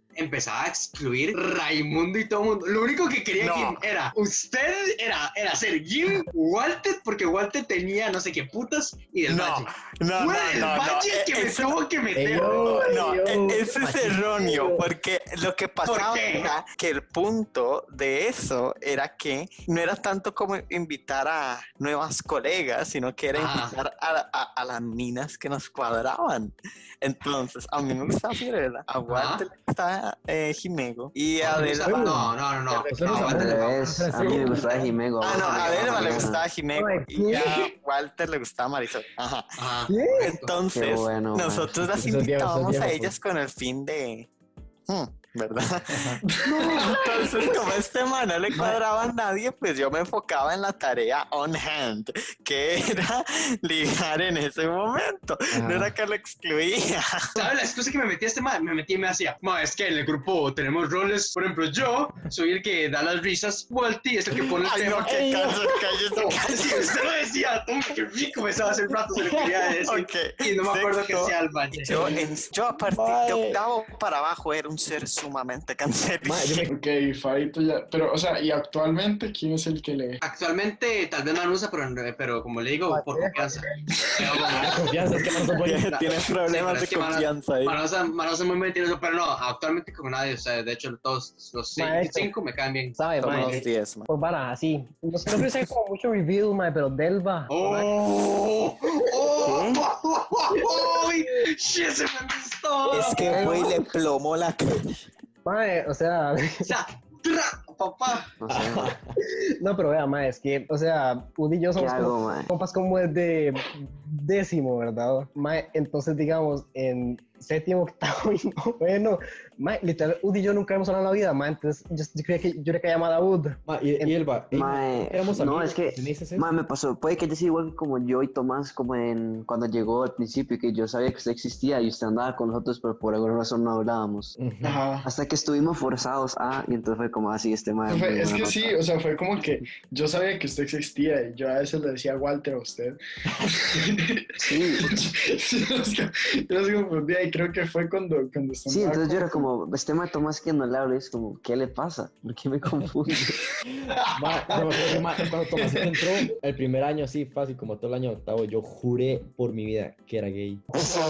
empezaba a excluir Raimundo y todo el mundo. Lo único que quería No. Jim era usted, era, era ser Jim Walter, porque Walter tenía no sé qué putas y del No, valle. No, no, Fuera del no, no. valle eh, que me eso- tuvo que meter. yo- No, Ay, yo, e- ese es machista. erróneo, porque lo que pasaba ¿Por qué? era que el punto de eso era que no era tanto como invitar a nuevas colegas, sino que era Ah. invitar a, a- a las ninas que nos cuadraban. Entonces, a mí me gustaba Fiorella, a Walter le gustaba eh, Jimego y a No, Adela. no, no, No, no, no. Pero no, no, Walter le- Al revés, a mí me gustaba Jimego. Ah, no, a Adela le gustaba Jimego Ay, y a Walter le gustaba Marisol. Ajá. Ajá. ¿Qué? Entonces, Qué bueno, man. nosotros las Esos viejos, esos invitábamos a viejos. ellas con el fin de. hmm, ¿Verdad? Entonces, como a este man no le cuadraba a nadie, pues yo me enfocaba en la tarea on hand, que era ligar en ese momento. No era que lo excluía. ¿Sabes la excusa que me metí a este man? Me metí y me hacía, "Ma, es que en el grupo tenemos roles. Por ejemplo, yo soy el que da las risas, Walty es el que pone el Ay, tema. no, que calles, calles, Sí, usted lo decía, toma que rico, me estaba hace rato, se lo quería decir. Ok. Y no me acuerdo que Sexto, sea el valle. Yo, en- yo a partir de Mae. octavo para abajo era un ser sumamente Mae, yo cancerígeno. me- Ok, Fabito ya. Pero, o sea, ¿y actualmente quién es el que le.? Actualmente, tal vez no usa, pero, pero como le digo, por confianza. Ah, Confianza, es que no se puede. Tiene- tiene problemas de confianza Manosa, Manosa es muy mentiroso, pero no, actualmente como nadie, o sea, de hecho todos los cinco, Maestro. cinco me cambian. ¿Sabe, mae? Todos 10, Por vara, así. No sé, no creo que sea como mucho review, mae, pero Delva. ¡Oh! ¡Oh! ¡Oh! ¡Oh! ¡Oh! ¡Shit, se me gustó! Es que güey le plomó la cara. Mae, o sea, O sea, tra- papá. No sé, man. no, pero vea, mae, es que, o sea, Udi y yo ¿Qué somos como hago, man? compas como desde décimo, ¿verdad? Mae, entonces, digamos, en séptimo, octavo y noveno, mae, literal, Ud y yo nunca hemos hablado en la vida, mae, entonces yo, yo creía que yo le caía mal a Ud. Mae, y, y el va. y- Mae, éramos no, amigos, es que- ¿me dices eso? Man, me pasó, puede que haya sido igual que como yo y Tomás, como en cuando llegó al principio, que yo sabía que usted existía y usted andaba con nosotros, pero por alguna razón no hablábamos. Ujú. Ajá. Hasta que estuvimos forzados a, y entonces fue como así, este man. Fue- muy es que buena sí, nota. o sea, fue como que yo sabía que usted existía y yo a veces le decía Walter a usted. Sí, yo los- yo los confundía y creo que fue cuando, cuando usted sí, andaba entonces yo con- era como, este man Tomás que no le habla, y es como, ¿qué le pasa? ¿Por qué me confunde? Ma, yo me acuerdo que, ma, cuando Tomasito entró, el primer año así, fácil, como todo el año octavo, yo juré por mi vida que era gay.